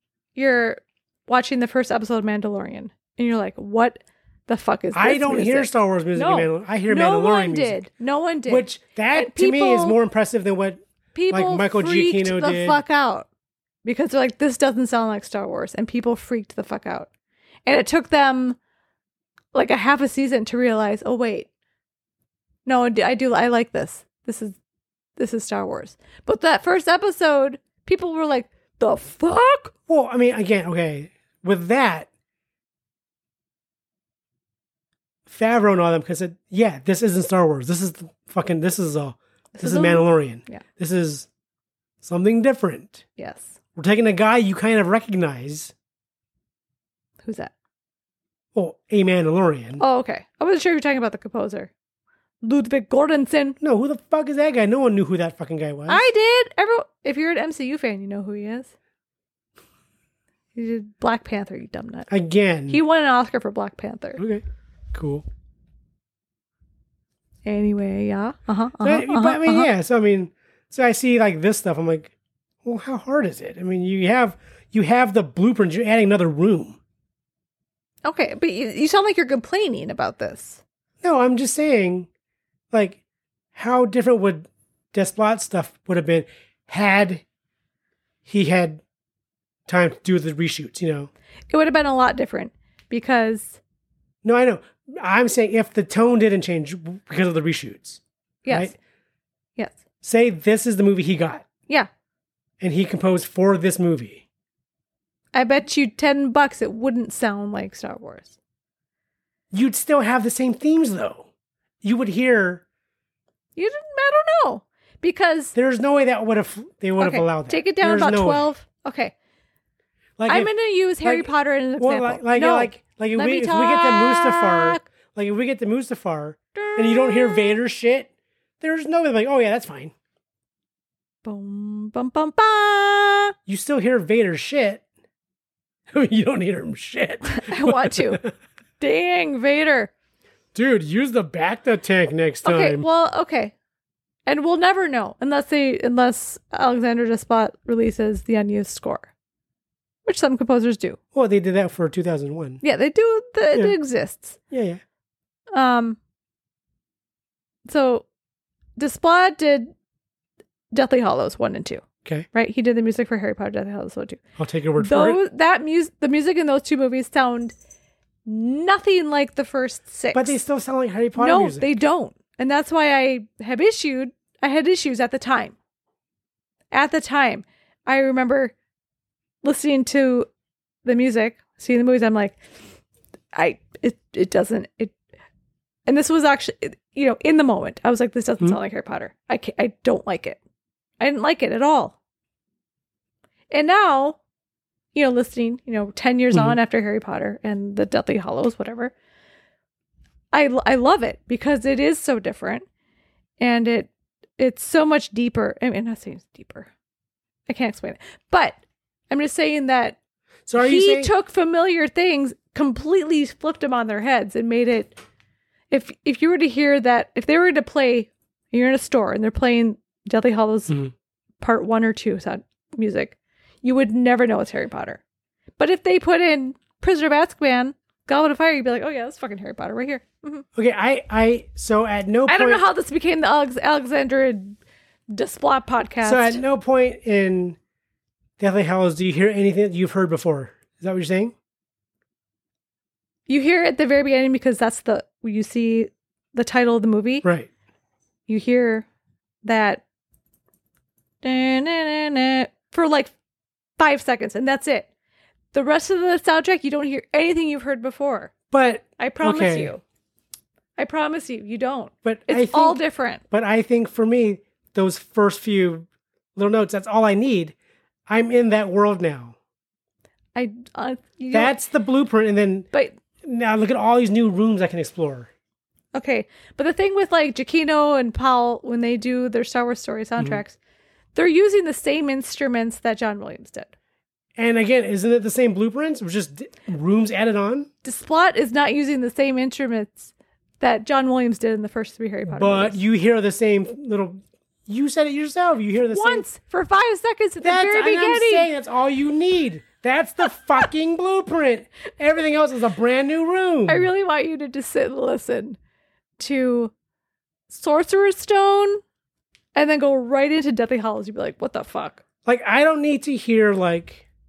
you're watching the first episode of Mandalorian and you're like, what the fuck is this? I don't hear music? Star Wars music. in No. Mandal- I hear no Mandalorian one music. did. No one did. Which that And to me is people- more impressive than what people like Michael freaked Giacchino the did. fuck out because they're like, this doesn't sound like Star Wars, and people freaked the fuck out. And it took them like a half a season to realize, oh wait, no, I do, I do, I like this. This is this is Star Wars. But that first episode, people were like, the fuck. well, I mean, again, okay, with that Favreau and all them because it yeah, this isn't Star Wars. This is the fucking this is a this, is is, a- Mandalorian. yeah. This is something different. Yes. We're taking a guy you kind of recognize. Who's that? Well, a Mandalorian. Oh, okay. I wasn't sure if you were talking about the composer, Ludwig Göransson. No, who the fuck is that guy? No one knew who that fucking guy was. I did. Everyone, if you're an MCU fan, you know who he is. He did Black Panther, you dumb nut. again. He won an Oscar for Black Panther. okay, cool. Anyway, Uh-huh, yeah. Uh huh. So I- but I mean, yeah. So I mean, so I see like this stuff. I'm like, Well, how hard is it? I mean, you have you have the blueprint. You're adding another room. Okay, but you, you sound like you're complaining about this. No, I'm just saying, like, how different would Desplat stuff would have been had he had time to do the reshoots? You know. It would have been a lot different because No, I know. I'm saying if the tone didn't change because of the reshoots. yes, Right. yes, Say this is the movie he got, yeah. and he composed for this movie. I bet you ten bucks it wouldn't sound like Star Wars. You'd still have the same themes though. You would hear. You didn't. I don't know because There's no way that would have they would okay, have allowed that. Take it down There's about no way. twelve. Okay, Like I'm if- gonna use Harry like- Potter as an example. Well, like like no, like, like if, let we, me if we get the Mustafar, talk. like if we get the Mustafar, and you don't hear Vader shit, there's no like oh yeah that's fine. Boom, bum, bum, bum. You still hear Vader shit. you don't hear him shit, I want to. Dang, Vader. dude. Use the back the tank next time. Okay, well, okay. And we'll never know unless they unless Alexander Desplat releases the unused score. Which some composers do. Well, they did that for 2001. Yeah, they do the, Yeah. it exists. Yeah, yeah. Um so Desplat did Deathly Hollows one and two, Okay. right? He did the music for Harry Potter, Deathly Hollows one and two. I'll take your word for it. Those that music the music in those two movies sound nothing like the first six. But they still sound like Harry Potter no, music. they don't. And that's why I have issued I had issues at the time. At the time, I remember listening to the music, seeing the movies, I'm like, I it it doesn't it and this was actually it- you know, in the moment, I was like, this doesn't Hmm? sound like Harry Potter. I can I don't like it. I didn't like it at all. And now, you know, listening, you know, 10 years Mm-hmm. on after Harry Potter and the Deathly Hollows, whatever, I, l- I love it because it is so different and it it's so much deeper. I mean, I'm not saying it's deeper. I can't explain it. But I'm just saying that so are he you saying took familiar things, completely flipped them on their heads, and made it. If if you were to hear that, if they were to play, you're in a store and they're playing Deathly Hollows Mhm. Part One or Two sound music, you would never know it's Harry Potter. But if they put in Prisoner of Azkaban, Goblet of Fire, you'd be like, oh yeah, that's fucking Harry Potter right here. Mhm. okay? I I so at no point I don't know how this became the Alex- Alexandra Desplat podcast. so at no point in Deathly Hallows do you hear anything that you've heard before. Is that what you're saying? you hear it at the very beginning because that's the you see the title of the movie. Right. you hear that "Da-na-na-na" for like five seconds, and that's it. The rest of the soundtrack, you don't hear anything you've heard before. But I promise Okay. you. I promise you, you don't. but It's I think, all different. But I think for me, those first few little notes, that's all I need. I'm in that world now. I uh, you don't- That's the blueprint, and then but now look at all these new rooms I can explore. Okay, but the thing with like Giacchino and Powell when they do their Star Wars story Mm-hmm. soundtracks, they're using the same instruments that John Williams did. And again, isn't it the same blueprints? It was just d- rooms added on. Desplat is not using the same instruments that John Williams did in the first three Harry Potter But movies. you hear the same little. You said it yourself. You hear the once same. for five seconds at the That's very and I'm saying beginning. that's all you need. That's the fucking blueprint. Everything else is a brand new room. I really want you to just sit and listen to Sorcerer's Stone and then go right into Deathly Hollows. You'd be like, what the fuck? like. I don't need to hear like,